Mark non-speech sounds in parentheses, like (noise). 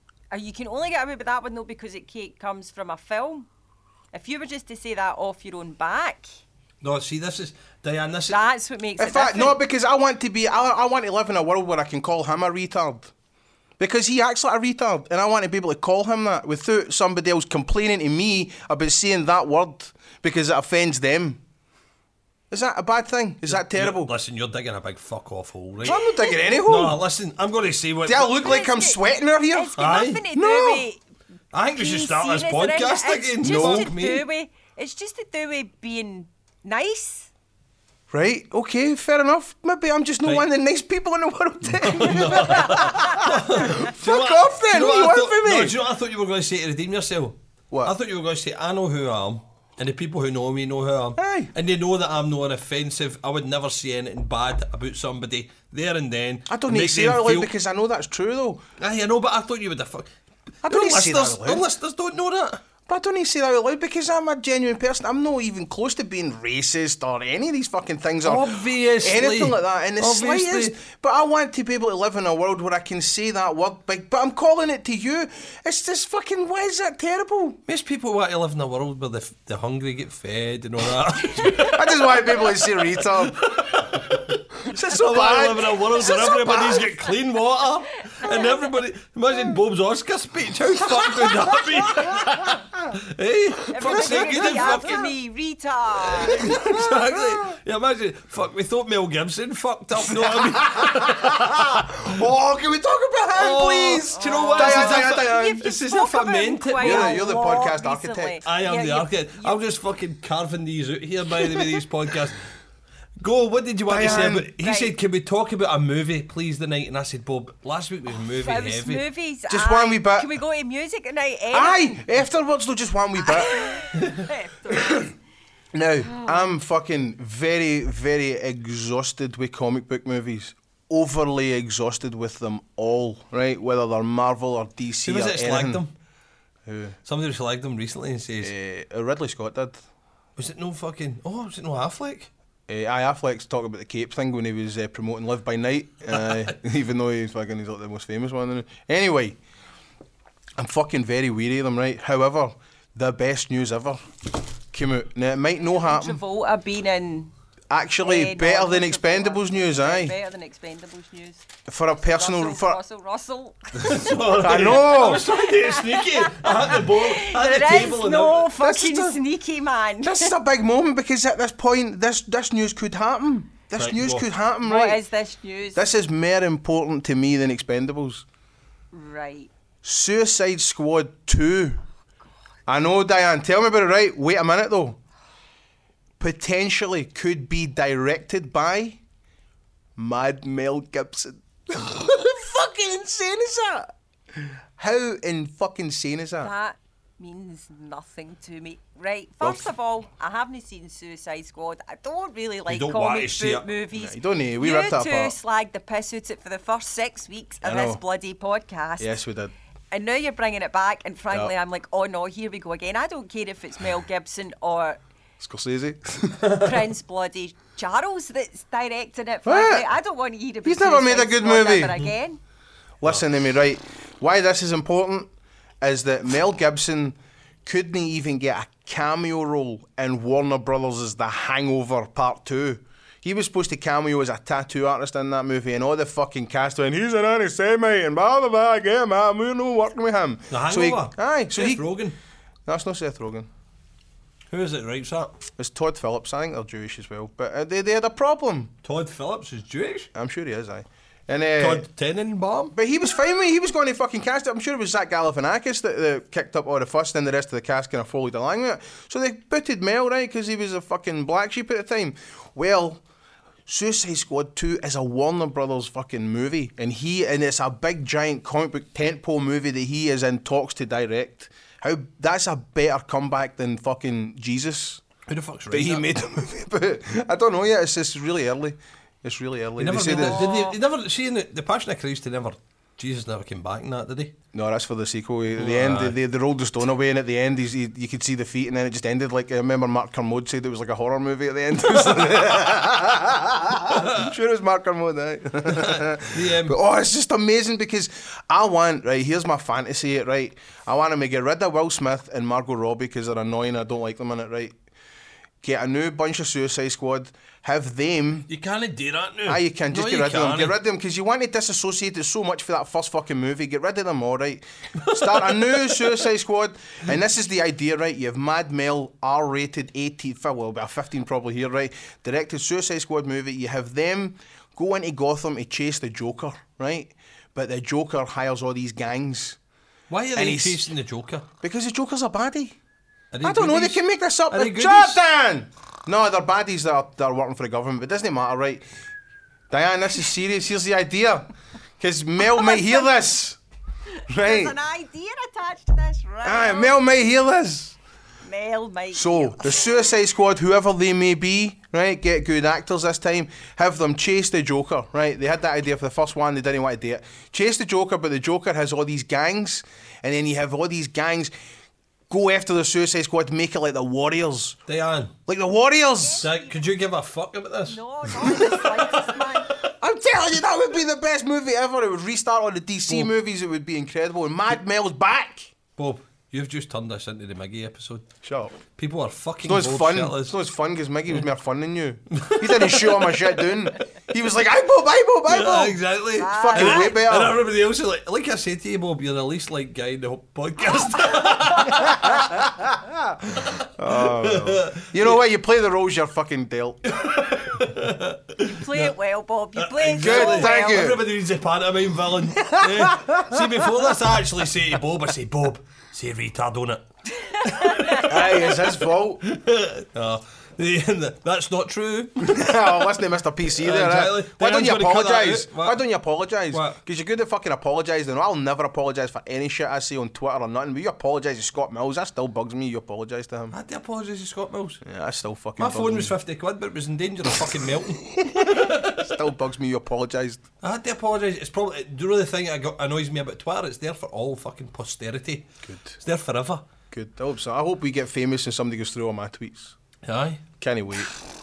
Uh, You can only get away with that one though because it ca- comes from a film. If you were just to say that off your own back, No, see, this is Diane. This is that's what makes In it. fact, no, different. because I want to be. I, I want to live in a world where I can call him a retard. Because he acts like a retard, and I want to be able to call him that without somebody else complaining to me about saying that word because it offends them. Is that a bad thing? Is that terrible? You're, listen, you're digging a big fuck off hole, right? I'm not digging any hole. no, listen, I'm going to say what. Do I look like I'm It's- sweating out here? It's got Aye. nothing to do No. with I think we should start PC this or anything. podcast again. It's just fuck to me. do with. It's just to do with being nice. Right, okay, fair enough. Maybe I'm just not Right. one of the nice people in (laughs) the world. then. Do you know Fuck what- off do you then, know what I you want thought- from me? No, do you know what I thought you were going to say to redeem yourself? What? I thought you were going to say, I know who I am, and the people who know me know who I am. Aye. And they know that I'm not an offensive. I would never say anything bad about somebody there and then. (laughs) I don't and need to make say them that out loud feel- because I know that's true though. Aye, I know, but I thought you would have. Fuck... I don't Your need to say that listeners- out loud. your listeners don't know that. But I don't need to say that out loud because I'm a genuine person. I'm not even close to being racist or any of these fucking things or Obviously. anything like that in the Obviously. slightest. But I want to be able to live in a world where I can say that word big. But I'm calling it to you. It's just fucking. Why is that terrible? Most people want to live in a world where the, f- the hungry get fed and all (laughs) that. I just want people to say retard. Is that (laughs) so I want bad? to live in a world Is where that so everybody's bad? got clean water and everybody. Imagine Bob's Oscar speech. How fucked would that be? hey, fuck's sake, Everybody you gonna didn't be after fucking. me, retard. (laughs) exactly. Yeah, imagine. Fuck, we thought Mel Gibson fucked up. No, I mean, Oh, can we talk about him, Oh, please? do you know what? Diane, This is Diane, a fa- Diane. You've- This is not spoke about him fermented. quite You're the- a you're the lot podcast architect. recently. I am Yeah, the you've- architect. you've- I'm just fucking carving these out here by the way. These podcasts. Go. What did you want to say? Diane. About, he Right. said, "Can we talk about a movie, please, tonight?" And I said, "Bob, last week was movie But it was heavy." movies. Just aye. one wee bit. Can we go to music tonight? Aye, afterwards though, just one wee bit. Aye. Now, I'm fucking very, very exhausted with comic book movies. Overly exhausted with them all, right? Whether they're Marvel or DC Who was or it anything. slagged them? Somebody slagged them recently and says, Uh, uh, Ridley Scott did. "Was it no fucking? Oh, was it no Affleck?" Uh, I Affleck's talking about the Cape thing when he was uh, promoting Live by Night, (laughs) uh, even though he's fucking he's like the most famous one. Anyway, I'm fucking very weary of them, right? However, the best news ever came out. Now it might not happen. Travolta being in. Actually, eh, better Norman than Travolta. Expendables news, Yeah, aye. Better than Expendables news. For a personal, Russell, for Russell, Russell. I know. I was trying to get sneaky. I had the ball at the There is table. and no everything. fucking the- sneaky man. this is a big moment because at this point, this this news could happen. This Right, news what- could happen, What right? is this news? This is more important to me than Expendables. Right. Suicide Squad 2. I know, Diane. Tell me about it, right? Wait a minute, though. Potentially could be directed by Mad Mel Gibson. (laughs) fucking insane is that? How in fucking insane is that? That means nothing to me. Right. First of all, I haven't seen Suicide Squad. I don't really like don't want to comic see book it. movies. No, you don't need- we you ripped two that apart. slagged the piss out of it for the first six weeks I of know. this bloody podcast. Yes, we did. And now you're bringing it back, and frankly, Yeah. I'm like, oh no, here we go again. I don't care if (sighs) it's Mel Gibson or Scorsese. (laughs) Prince Bloody Charles that's directing it. Frankly, I don't want to hear about He's never made a Suicide good Squad movie. ever again. Listen to me, right? Why this is important is that Mel Gibson couldn't even get a cameo role in Warner Brothers' The Hangover Part 2. He was supposed to cameo as a tattoo artist in that movie, and all the fucking cast went, he's an anti Semite, and blah, blah, blah, again, man, we're not working with him. The So he, hangover. aye, so Seth he. Rogen. That's not Seth Rogen. Who is it? Writes that. It's Todd Phillips. I think they're Jewish as well. But uh, they, they had a problem. Todd Phillips is Jewish. I'm sure he is, aye. And, uh, Todd Tenenbaum. But he was fine with it. He was going to fucking cast it. I'm sure it was Zach Galifianakis that, that kicked up all the fuss, then the rest of the cast kind of followed along with it. So they booted Mel, right, because he was a fucking black sheep at the time. Well, Suicide Squad 2 is a Warner Brothers fucking movie, and he and it's a big giant comic book tentpole movie that he is in talks to direct. How that's a better comeback than fucking Jesus Who the fuck's right? that he made the movie (laughs) about. I don't know yet. It's just really early. It's really early. They never They say made that- that- did they, they never seeing the, the Passion of Christ. They never Jesus never came back in that, did he? No, that's for the sequel. At the end, they, they, they rolled the stone away, and at the end, he's, he, you could see the feet, and then it just ended like I remember Mark Kermode said it was like a horror movie at the end. (laughs) I'm sure it was Mark Kermode, right? The, um, But oh, it's just amazing because I want right. Here's my fantasy, right? I want him to get rid of Will Smith and Margot Robbie because they're annoying. I don't like them in it, right? Get a new bunch of Suicide Squad. Have them. you can't do that now. Ah, you (laughs) can just No, get you rid of them. Get can't. rid of them because you want to disassociate it so much for that first fucking movie. Get rid of them, all right. Start a (laughs) new Suicide Squad, and this is the idea, right? You have Mad Mel, R-rated, 18, fi- well, about 15 probably here, right? Directed Suicide Squad movie. You have them go into Gotham to chase the Joker, right? But the Joker hires all these gangs Why are And they he's- chasing the Joker? because the Joker's a baddie. Are I don't know. They goodies? can make this up. Are Like, they goodies? Shut down. No, they're baddies that are, that are working for the government. But it doesn't matter, right? Diane, this is serious. Here's the idea, because (laughs) Mel might hear this, There's right? an idea attached to this, right? Aye, Mel might hear this. Mel, Mike. So the Suicide Squad, whoever they may be, right, get good actors this time. Have them chase the Joker, right? They had that idea for the first one. They didn't want to do it. Chase the Joker, but the Joker has all these gangs, and then you have all these gangs go after the Suicide Squad, make it like the Warriors, Diane, like the Warriors. Di- could you give a fuck about this? No, not the slightest, man. I'm telling you, that would be the best movie ever. It would restart all the DC movies. It would be incredible. And Mad Mel's back. Bob, you've just turned this into the Maggie episode. Shut up. People are fucking No, it's bold fun. shitless. It's not as fun because Mickey was more fun than you. He didn't shoot all my shit down. He was like, I Bob, I Bob, I (laughs) Yeah, Bob. exactly. It's fucking way And better. everybody else is like, like I said to you, Bob, you're the least like guy in the whole (laughs) podcast. You know what? You play the roles you're fucking (laughs) dealt. Play it well, Bob. You play it Good, so thank well. you. Everybody needs a pantomime villain. yeah. See, before this, I actually say to Bob, I say, Bob, say retard on it. Aye, it's (laughs) his fault. (laughs) No, Uh, that's not true. oh, listen to Mr. PC there. eh? Exactly. Why Dan's don't you gonna cut that apologise? out. What? Why don't you apologise? What? Because you're good at fucking apologising. I'll never apologise for any shit I see on Twitter or nothing. But you apologise to Scott Mills. That still bugs me. You apologise to him. I had to apologise to Scott Mills. Yeah, that still fucking. My bugs phone me. was 50 quid, but it was in danger of fucking melting. Still bugs me you apologised. I had to apologise. It's probably the really thing that got, annoys me about Twitter. It's there for all fucking posterity. Good. It's there forever. Good. I hope so. I hope we get famous and somebody goes through all my tweets. Aye. Can't (sighs) wait.